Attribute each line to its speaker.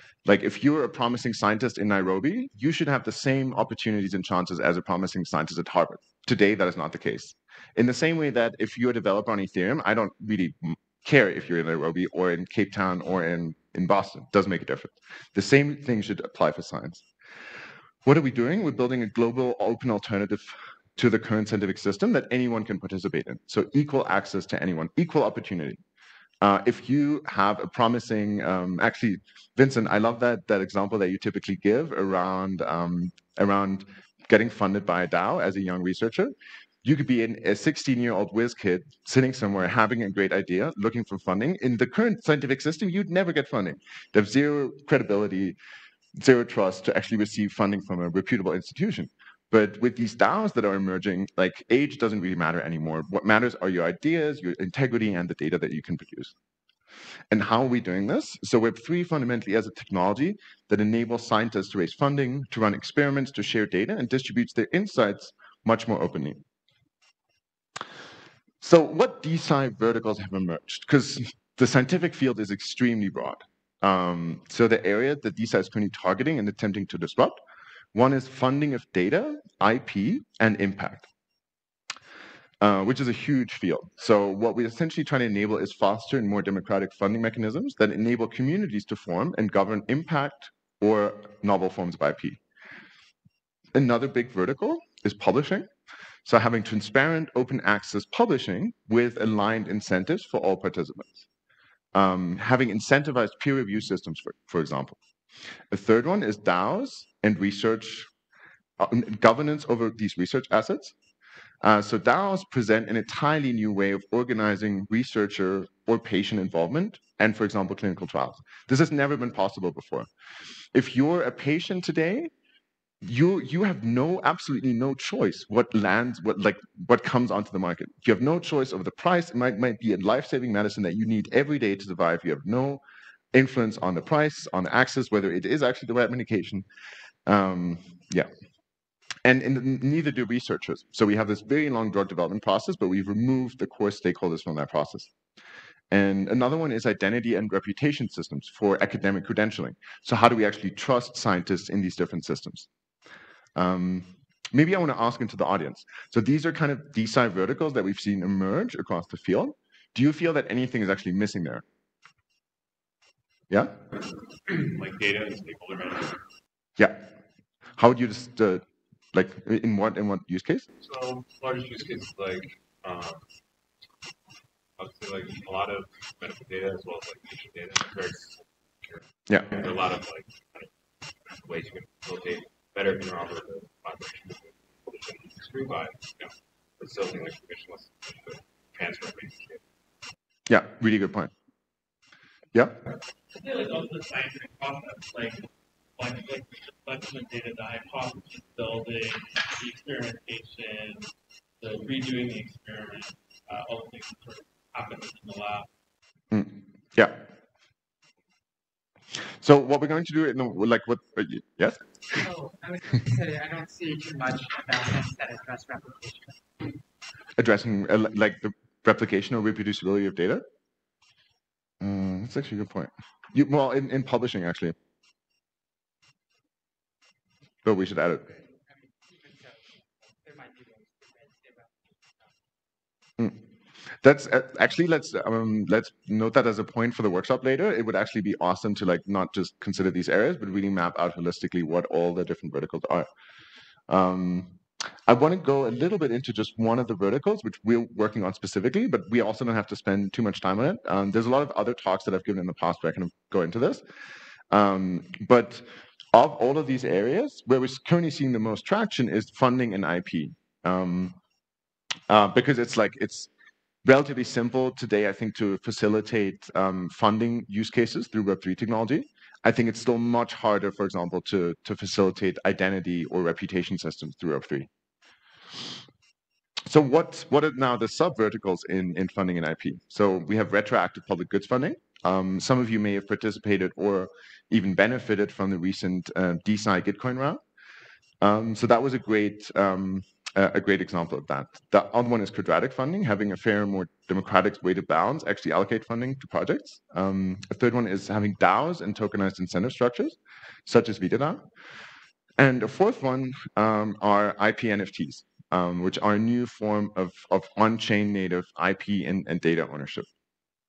Speaker 1: Like if you're a promising scientist in Nairobi, you should have the same opportunities and chances as a promising scientist at Harvard. Today, that is not the case. In the same way that if you're a developer on Ethereum, I don't really care if you're in Nairobi or in Cape Town or in, in Boston. It doesn't make a difference. The same thing should apply for science. What are we doing? We're building a global open alternative to the current scientific system that anyone can participate in. So equal access to anyone, equal opportunity. Uh, if you have a promising, um, actually, Vincent, I love that that example that you typically give around um, around getting funded by a DAO as a young researcher. You could be a 16-year-old whiz kid sitting somewhere having a great idea, looking for funding. In the current scientific system, you'd never get funding. They have zero credibility zero trust to actually receive funding from a reputable institution. But with these DAOs that are emerging, like age doesn't really matter anymore. What matters are your ideas, your integrity, and the data that you can produce. And how are we doing this? So Web3 fundamentally as a technology that enables scientists to raise funding, to run experiments, to share data, and distributes their insights much more openly. So what DeSci verticals have emerged? Because the scientific field is extremely broad. Um, so the area that DeSci is currently targeting and attempting to disrupt, one is funding of data, IP, and impact, uh, which is a huge field. So what we're essentially trying to enable is faster and more democratic funding mechanisms that enable communities to form and govern impact or novel forms of IP. Another big vertical is publishing. So having transparent open access publishing with aligned incentives for all participants um, having incentivized peer review systems, for, for example. A third one is DAOs and research uh, governance over these research assets. Uh, so DAOs present an entirely new way of organizing researcher or patient involvement and, for example, clinical trials. This has never been possible before. If you're a patient today, you you have no absolutely no choice what lands what like what comes onto the market you have no choice over the price it might might be a life-saving medicine that you need every day to survive you have no influence on the price on the access whether it is actually the right medication um, yeah and, and neither do researchers so we have this very long drug development process but we've removed the core stakeholders from that process and another one is identity and reputation systems for academic credentialing. So how do we actually trust scientists in these different systems? Um, maybe I want to ask into the audience. So these are kind of DeSci verticals that we've seen emerge across the field. Do you feel that anything is actually missing there? Yeah?
Speaker 2: like data and stakeholder management.
Speaker 1: Yeah. How would you just, uh, like, in what in what use case?
Speaker 2: So largest use cases like, um, I would say like a lot of medical data as well as like patient data. Very
Speaker 1: yeah.
Speaker 2: There are a lot of like kind of ways you can facilitate better interoperable collaboration between publishing and industry by you know, facilitating like permissionless transfer of data.
Speaker 1: Yeah, really good point. Yeah.
Speaker 3: I feel like also the scientific process, like like like collection of data, the hypothesis building, the experimentation, the redoing the experiment, uh, all the things that sort of happen in the lab.
Speaker 1: Mm. Yeah. So what we're going to do, in the, like what? Uh, yes.
Speaker 4: Oh, I was going to say I don't see too much developments that address replication.
Speaker 1: Addressing uh, like the replication or reproducibility of data. Uh, that's actually a good point. You, well, in, in publishing actually, but we should add it. That's uh, actually let's um, let's note that as a point for the workshop later. It would actually be awesome to like not just consider these areas, but really map out holistically what all the different verticals are. Um, I want to go a little bit into just one of the verticals, which we're working on specifically, but we also don't have to spend too much time on it. Um, there's a lot of other talks that I've given in the past where I kind of go into this. Um, but of all of these areas, where we're currently seeing the most traction is funding and IP. Um, uh, because it's like it's relatively simple today, I think, to facilitate um, funding use cases through Web3 technology. I think it's still much harder, for example, to, to facilitate identity or reputation systems through Web3. So what, what are now the sub-verticals in, in funding and IP? So we have retroactive public goods funding. Um, some of you may have participated or even benefited from the recent uh, DeSci Gitcoin round. Um, so that was a great um, a great example of that. The other one is quadratic funding, having a fair, more democratic way to balance, actually allocate funding to projects. Um, a third one is having DAOs and tokenized incentive structures, such as VitaDAO. And a fourth one um, are IP NFTs, um, which are a new form of, of on-chain native IP and, and data ownership.